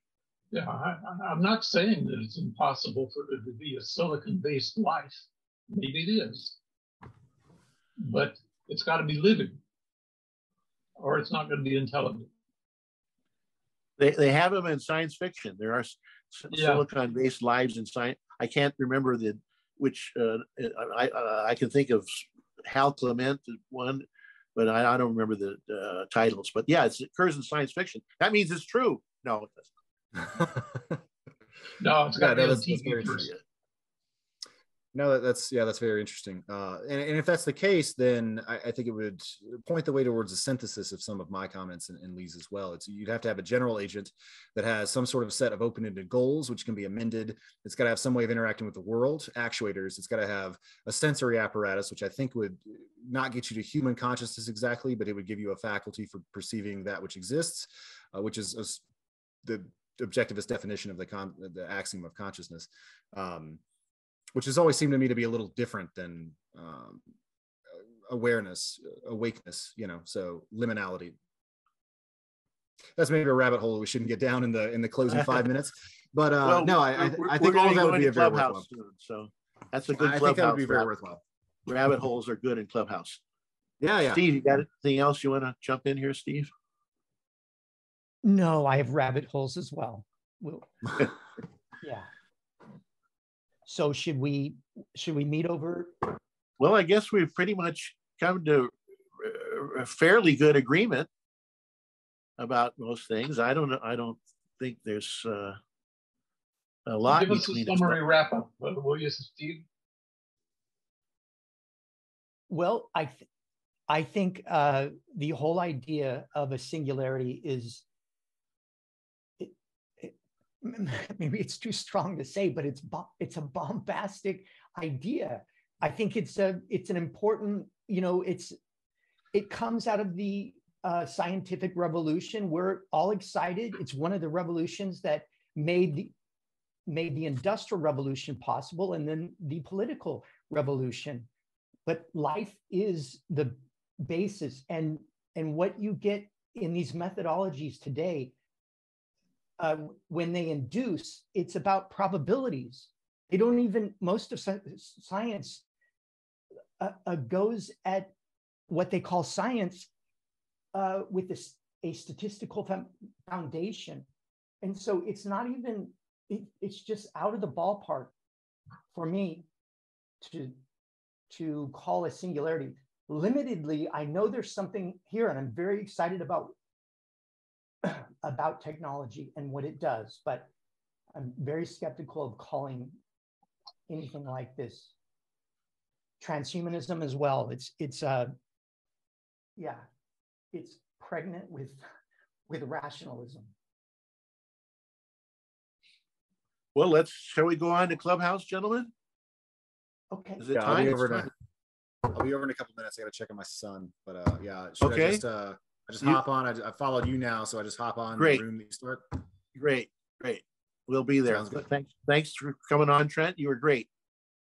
Yeah, I, I'm not saying that it's impossible for it to be a silicon-based life. Maybe it is, but it's got to be living, or it's not going to be intelligent. They, they have them in science fiction. There are yeah. silicon based lives in science. I can't remember the which uh, I, I, I can think of Hal Clement one, but I, I don't remember the uh, titles. But yeah, it occurs in science fiction. That means it's true. No, it doesn't. no, it's got yeah, to be TV first. No, that's yeah, that's very interesting. Uh, and, and if that's the case, then I, I, think it would point the way towards a synthesis of some of my comments and, and Lee's as well. It's you'd have to have a general agent that has some sort of set of open-ended goals, which can be amended. It's got to have some way of interacting with the world. Actuators. It's got to have a sensory apparatus, which I think would not get you to human consciousness exactly, but it would give you a faculty for perceiving that which exists, uh, which is a, the objectivist definition of the con- the axiom of consciousness. Um, which has always seemed to me to be a little different than um, awareness, awakeness, you know, so liminality. That's maybe a rabbit hole we shouldn't get down in the in the closing five minutes. But uh, well, no, I, I think all that would be a very worthwhile. Soon, so that's a good. I think that would be very worthwhile. Rabbit holes are good in clubhouse. Yeah, yeah. Steve, you got anything else you want to jump in here, Steve? No, I have rabbit holes as well. well yeah. So should we should we meet over? Well, I guess we've pretty much come to a fairly good agreement about most things. I don't know. I don't think there's uh, a lot. Give us a summary wrap up, will you, Steve? Well, I th- I think uh, the whole idea of a singularity is maybe it's too strong to say, but it's it's a bombastic idea. I think it's a it's an important you know it's it comes out of the uh, scientific revolution. We're all excited. It's one of the revolutions that made the made the industrial revolution possible, and then the political revolution. But life is the basis, and and what you get in these methodologies today uh, when they induce, it's about probabilities. They don't even, most of science uh, uh, goes at what they call science uh, with a statistical foundation. And so it's not even, it, it's just out of the ballpark for me to, to call a singularity. Limitedly, I know there's something here, and I'm very excited about about technology and what it does, but I'm very skeptical of calling anything like this transhumanism as well. It's it's uh yeah, it's pregnant with with rationalism. Well, let's shall we go on to Clubhouse, gentlemen? Okay. Is it yeah, time? I'll be, over in a, I'll be over in a couple minutes. I gotta check on my son. But uh yeah, okay. I just uh I just you, hop on. I, I, followed you now, so I just hop on. Great. The room you start. Great, great. We'll be there. Thanks, thanks for coming on, Trent. You were great.